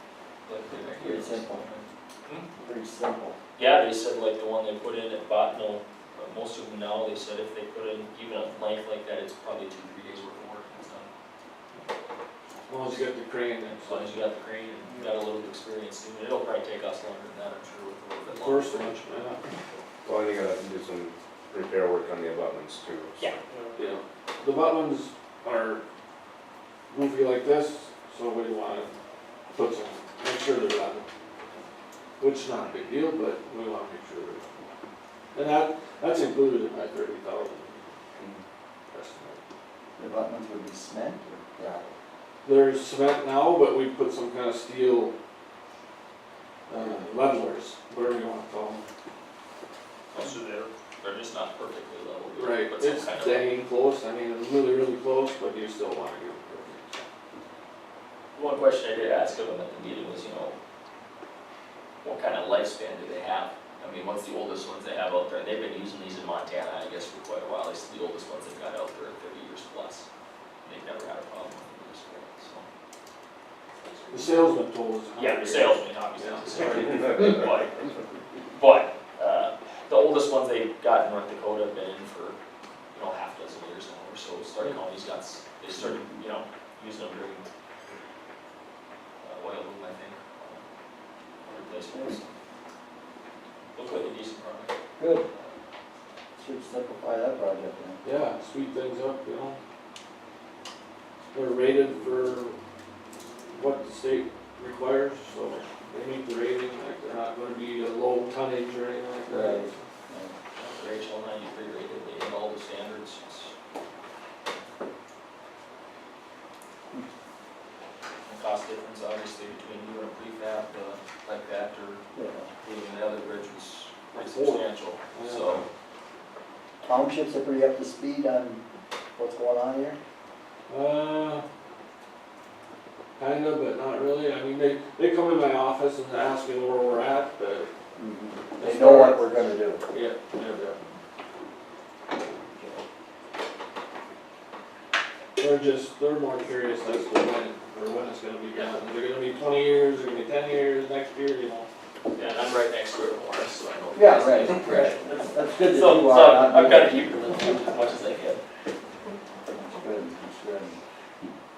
like a good idea. Pretty simple. Pretty simple. Yeah, they said like the one they put in at Botno, uh, most of them now, they said if they put in even a length like that, it's probably two, three days worth of work. It's done. As long as you got the crane As and such. long as you got the crane and you got a little bit of experience, doing it. it'll probably take us longer than that, I'm sure, with a little bit Of longer. course, much, Well, I think I'll have to do some repair work on the abutments too. so. Yeah. yeah. The buttons are goofy like this, so we wanna put some, make sure they're on. Which is not a big deal, but we wanna make sure they're. And that, that's included in my thirty thousand estimate. The buttons would be cement or gravel? There's cement now, but we put some kind of steel, uh, levelers, whatever you wanna call them. Most of them, they're just not perfectly level. Right, But some it's kind of. dang close, I mean, it's really, really close, but you still wanna get it perfect. One question I did ask of them at the meeting was, you know, what kind of lifespan do they have? I mean, what's the oldest ones they have out there? And they've been using these in Montana, I guess, for quite a while. These are the oldest ones they've got out there are thirty years plus. They've never had a problem with them this way, so. The salesman told us. Yeah, the salesman, obviously, Yeah. the salesman. But, but, uh, the oldest ones they've got in North Dakota have been in for, you know, half dozen years now or so. Started calling these guys, they started, you know, using them during, uh, oil boom, I think. uh, Replacements. Looks like a decent product. Good. Should simplify that project then. Yeah, speed things up, you know. They're rated for what the state requires, so they meet the rating, like they're not gonna be a low tonnage or anything like that. Right. Rachel ninety-three rated, they hit all the standards. The cost difference obviously between you and a prefab, uh, like that or Yeah. leaving the other bridge was pretty Four. substantial, so. Townships are pretty up to speed on what's going on here? Uh, kinda, but not really, I mean, they, they come in my office and ask me where we're at, but, They know what we're gonna do. yeah, yeah. They're just, they're more curious as to when, or when it's gonna be done, is it gonna be twenty years, or gonna be ten years, next year, you know? Yeah, and I'm right next to it, Morris, so I know. Yeah, right, right. That's, that's good that So, you so are. not I've got to me. keep it as much as I can.